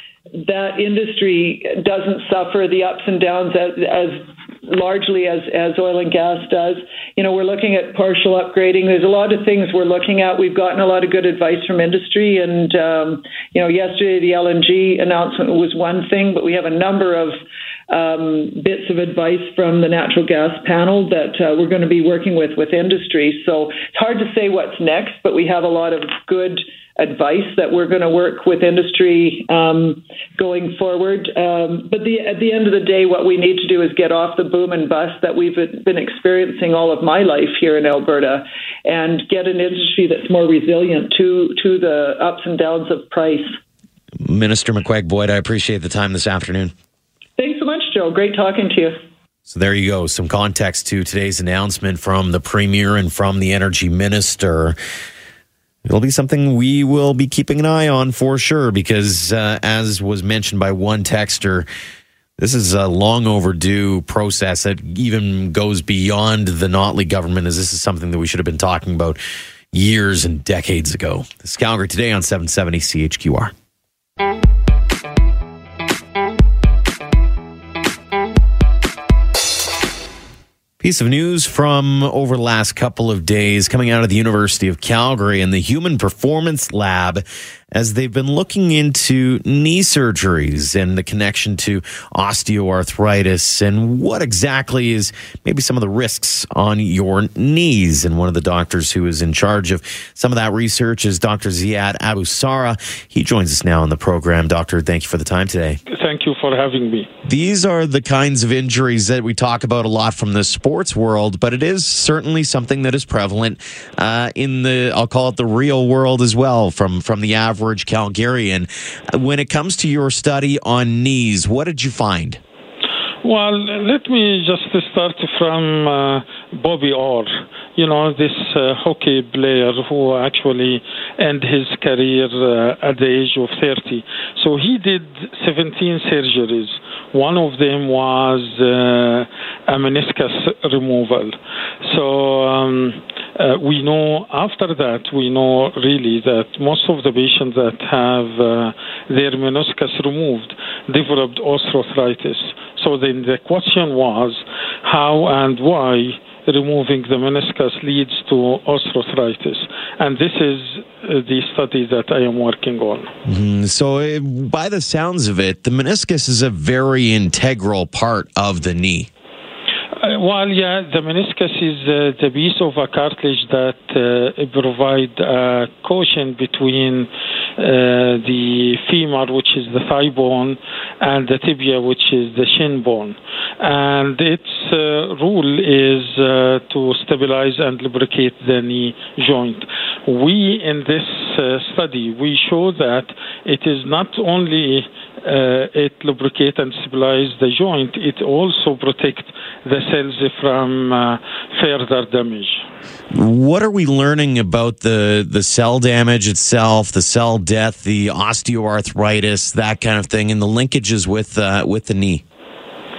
that industry doesn't suffer the ups and downs as, as largely as, as oil and gas does. You know, we're looking at partial upgrading. There's a lot of things we're looking at. We've gotten a lot of good advice from industry. And, um, you know, yesterday the LNG announcement was one thing, but we have a number of um, bits of advice from the natural gas panel that uh, we're going to be working with with industry. So it's hard to say what's next, but we have a lot of good advice that we're going to work with industry um, going forward. Um, but the, at the end of the day, what we need to do is get off the boom and bust that we've been experiencing all of my life here in Alberta, and get an industry that's more resilient to to the ups and downs of price. Minister McCuaig Boyd, I appreciate the time this afternoon. Joe. Great talking to you. So there you go. Some context to today's announcement from the Premier and from the Energy Minister. It'll be something we will be keeping an eye on for sure because, uh, as was mentioned by one texter, this is a long overdue process that even goes beyond the Notley government, as this is something that we should have been talking about years and decades ago. This is Calgary today on 770 CHQR. Piece of news from over the last couple of days coming out of the University of Calgary and the Human Performance Lab as they've been looking into knee surgeries and the connection to osteoarthritis and what exactly is maybe some of the risks on your knees. And one of the doctors who is in charge of some of that research is Dr. Ziad Abu Sara. He joins us now on the program. Doctor, thank you for the time today. Thank you for having me. These are the kinds of injuries that we talk about a lot from the sports world, but it is certainly something that is prevalent uh, in the, I'll call it the real world as well, from, from the average Calgarian. When it comes to your study on knees, what did you find? Well, let me just start from uh, Bobby Orr. You know, this uh, hockey player who actually ended his career uh, at the age of 30. So he did 17 surgeries. One of them was uh, a meniscus removal. So um, uh, we know after that, we know really that most of the patients that have uh, their meniscus removed developed osteoarthritis. So then the question was how and why removing the meniscus leads to osteoarthritis. And this is uh, the study that I am working on. Mm-hmm. So, uh, by the sounds of it, the meniscus is a very integral part of the knee. Uh, well, yeah, the meniscus is uh, the piece of a cartilage that uh, provide a cushion between uh, the femur, which is the thigh bone, and the tibia, which is the shin bone. And its uh, rule is uh, to stabilize and lubricate the knee joint. We, in this study, we show that it is not only uh, it lubricate and stabilize the joint, it also protect the cells from uh, further damage. What are we learning about the the cell damage itself, the cell death, the osteoarthritis, that kind of thing, and the linkages with uh, with the knee?